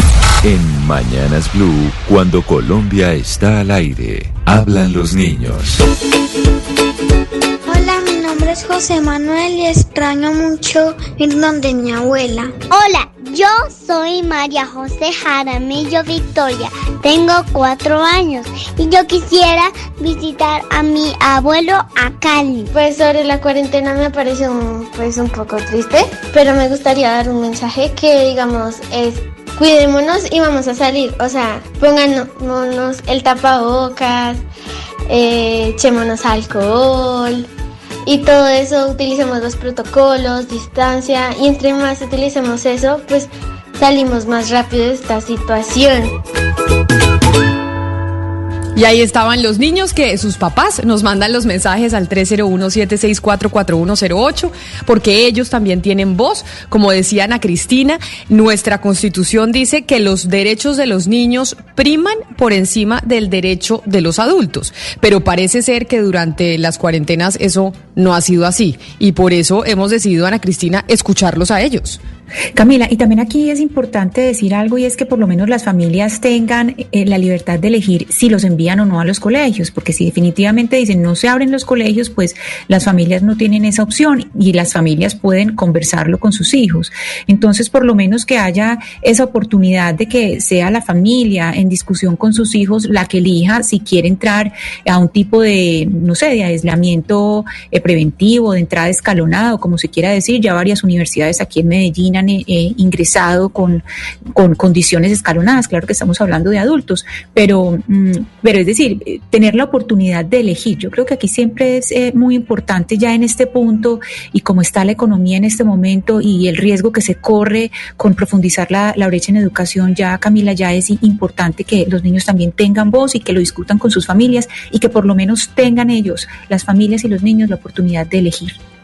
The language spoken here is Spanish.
En Mañanas Blue, cuando Colombia está al aire, hablan los niños. Hola, mi nombre es José Manuel y extraño mucho ir donde mi abuela. Hola, yo soy María José Jaramillo Victoria, tengo cuatro años y yo quisiera visitar a mi abuelo a Cali. Pues sobre la cuarentena me parece un, pues un poco triste, pero me gustaría dar un mensaje que digamos es cuidémonos y vamos a salir, o sea, pónganos el tapabocas, eh, echémonos alcohol y todo eso, utilicemos los protocolos, distancia y entre más utilicemos eso, pues salimos más rápido de esta situación. Y ahí estaban los niños que sus papás nos mandan los mensajes al 301-764-4108, porque ellos también tienen voz. Como decía Ana Cristina, nuestra constitución dice que los derechos de los niños priman por encima del derecho de los adultos. Pero parece ser que durante las cuarentenas eso no ha sido así. Y por eso hemos decidido, Ana Cristina, escucharlos a ellos. Camila, y también aquí es importante decir algo y es que por lo menos las familias tengan eh, la libertad de elegir si los envían o no a los colegios, porque si definitivamente dicen no se abren los colegios, pues las familias no tienen esa opción y las familias pueden conversarlo con sus hijos. Entonces, por lo menos que haya esa oportunidad de que sea la familia en discusión con sus hijos la que elija si quiere entrar a un tipo de, no sé, de aislamiento eh, preventivo, de entrada escalonada, como se quiera decir. Ya varias universidades aquí en Medellín han eh, ingresado con, con, condiciones escalonadas. Claro que estamos hablando de adultos, pero, mm, pero es decir, eh, tener la oportunidad de elegir. Yo creo que aquí siempre es eh, muy importante ya en este punto y cómo está la economía en este momento y el riesgo que se corre con profundizar la, la brecha en educación, ya Camila, ya es importante que los niños también tengan voz y que lo discutan con sus familias y que por lo menos tengan ellos, las familias y los niños, la oportunidad de elegir.